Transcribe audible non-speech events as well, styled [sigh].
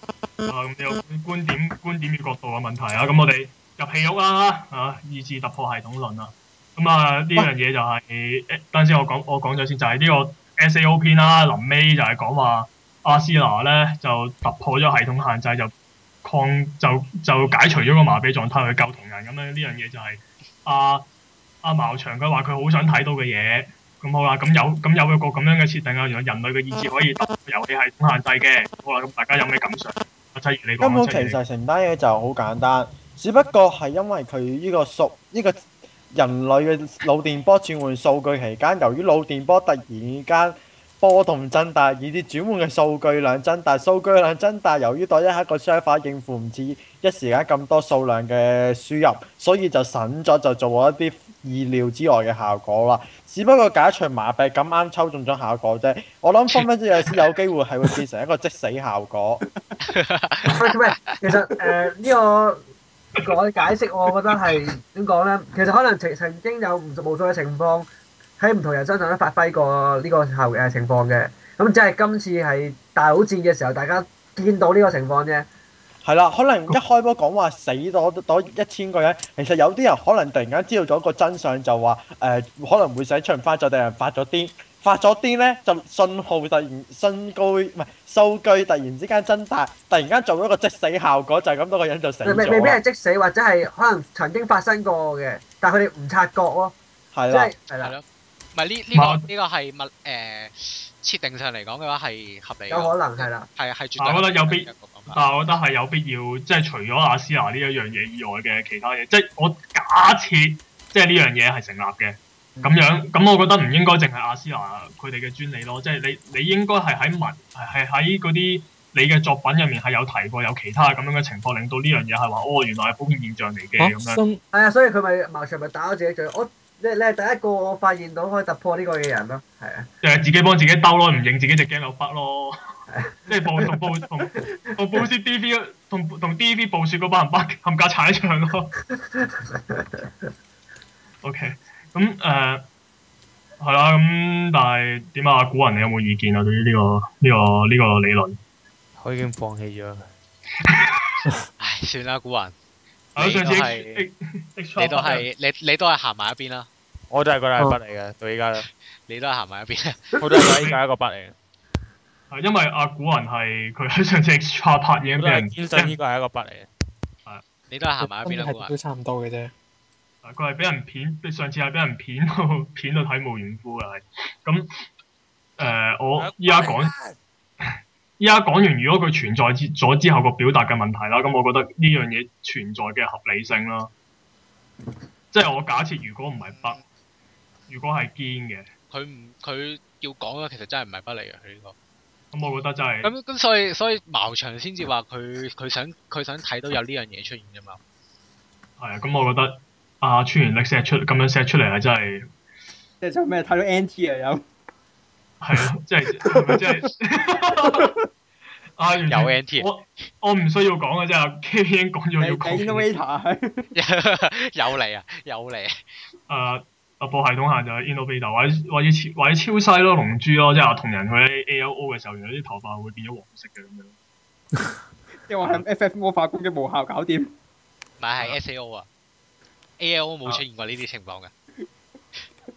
咁有觀點觀點與角度嘅問題啊，咁我哋入戲肉啦，啊意志突破系統論啊，咁啊呢樣嘢就係、誒等陣先我講我講咗先，就係、呢個 SAO 篇啦，臨尾就係講話阿斯娜咧就突破咗系統限制，就抗就就解除咗個麻痹狀態去救同人咁樣，呢樣嘢就係阿阿茅長佢話佢好想睇到嘅嘢。咁好啦，咁有咁有一個咁樣嘅設定啊，原來人類嘅意志可以突破遊戲系統限制嘅。好啦，咁大家有咩感想？阿七如你講啊根本七其如你實成單嘢就好簡單，只不過係因為佢呢個數呢、個人類嘅腦電波轉換數據期間，由於腦電波突然間波動增大，以至轉換嘅數據量增大，數據量增大，由於第一刻個 server 應付唔至一時間咁多數量嘅輸入，所以就省咗就做咗一啲意料之外嘅效果啦。只不過解除麻痹咁啱抽中咗效果啫，我諗分分鐘有時有機會係會變成一個即死效果。喂，唔係，其實呃誒呢、個我解釋，我覺得係點講咧？其實可能曾曾經有唔無數嘅情況喺唔同人身上都發揮過呢個後誒情況嘅。咁只係今次係大好戰嘅時候，大家見到呢個情況啫。係啦，可能一開波講話死多多一千個人，其實有啲人可能突然間知道咗個真相，就話誒、呃可能會使出唔翻，就突然發咗癲，發咗癲咧就信號突然新高，唔係數據突然之間增大，突然間做咗一個即死效果，就係咁多個人就死未未咗必啦係，即死，或者係可能曾經發生過嘅，但係佢哋唔察覺咯。係即啦係。係係啦，咯。唔係呢呢個唔係呢個係物誒設定上嚟講嘅話係合理有可㗎。能係啦。係係絕啊嗱我對覺得有合必理嘅。啊但係我覺得係有必要，即係除咗阿斯娜呢一樣嘢以外嘅其他嘢，即係我假設即係呢樣嘢係成立嘅，咁樣咁我覺得唔應該淨係阿斯娜佢哋嘅專利咯，即係你你應該係喺文係係喺嗰啲你嘅作品入面係有提過有其他咁樣嘅情況，令到呢樣嘢係話哦原來係普遍現象嚟嘅咁樣。新係啊，所以佢咪茅場咪打咗自己嘴。我你你係第一個發現到可以突破呢個嘅人咯，係啊，誒自己幫自己兜咯，唔認自己隻 game 有 bug 咯，即係報同報同同報雪 DV 同同 DV 暴雪嗰班人 bug 冚家踩場咯。OK，咁誒係啦，咁但係點啊？古人你有冇意見啊？對於呢、個呢、個呢、個理論？我已經放棄咗。唉，算啦，古 [laughs] 人，係咯你上都次係 H- H- 你都係你你都係行埋一邊啦，我都係覺得係筆嚟嘅，到依家都，你都係行埋一邊啦。 [laughs] 我都係覺得依家係一個筆嚟 [laughs] 嘅，係因為阿古人係佢喺上次 extra 拍嘢俾我都係人，堅信呢個係一個筆 [laughs] 嚟嘅。你都係行埋一邊啊啦，古真係人。都差唔多嘅啫。啊佢係俾人騙，上次係俾人騙到 [laughs] 騙到體無完膚啊嘅係。咁誒、呃我依家講。 [laughs] 依家講完，如果佢存在之咗之後個表達嘅問題啦，咁我覺得呢樣嘢存在嘅合理性啦，即係我假設如果唔係北，如果係堅嘅，佢唔佢要講嘅其實真係唔係不利嘅佢呢個。咁我覺得真係咁咁所以所以茅場先至話佢佢想佢想睇到有呢樣嘢出現啫嘛。 [laughs] 係啊，咁我覺得啊，川原力 set 出咁樣 set 出嚟係真係即係做咩睇到 NT 啊有。係啊咯，即係係咪即係 [laughs] 啊？完全有 NT 我我唔需要講嘅啫，阿 K 已經講咗要你講俾 innovator 係有嚟啊，有嚟啊。誒突破系統限就係 innovator 或者或者超或者超西咯，龍珠咯，即係阿同人佢喺 A L O 嘅時候，原來啲頭髮會變咗黃色嘅咁樣。因為係 FF 魔法攻擊無效搞掂。咪係 S A O 啊，A L O 冇出現過呢啲情況嘅。咁 A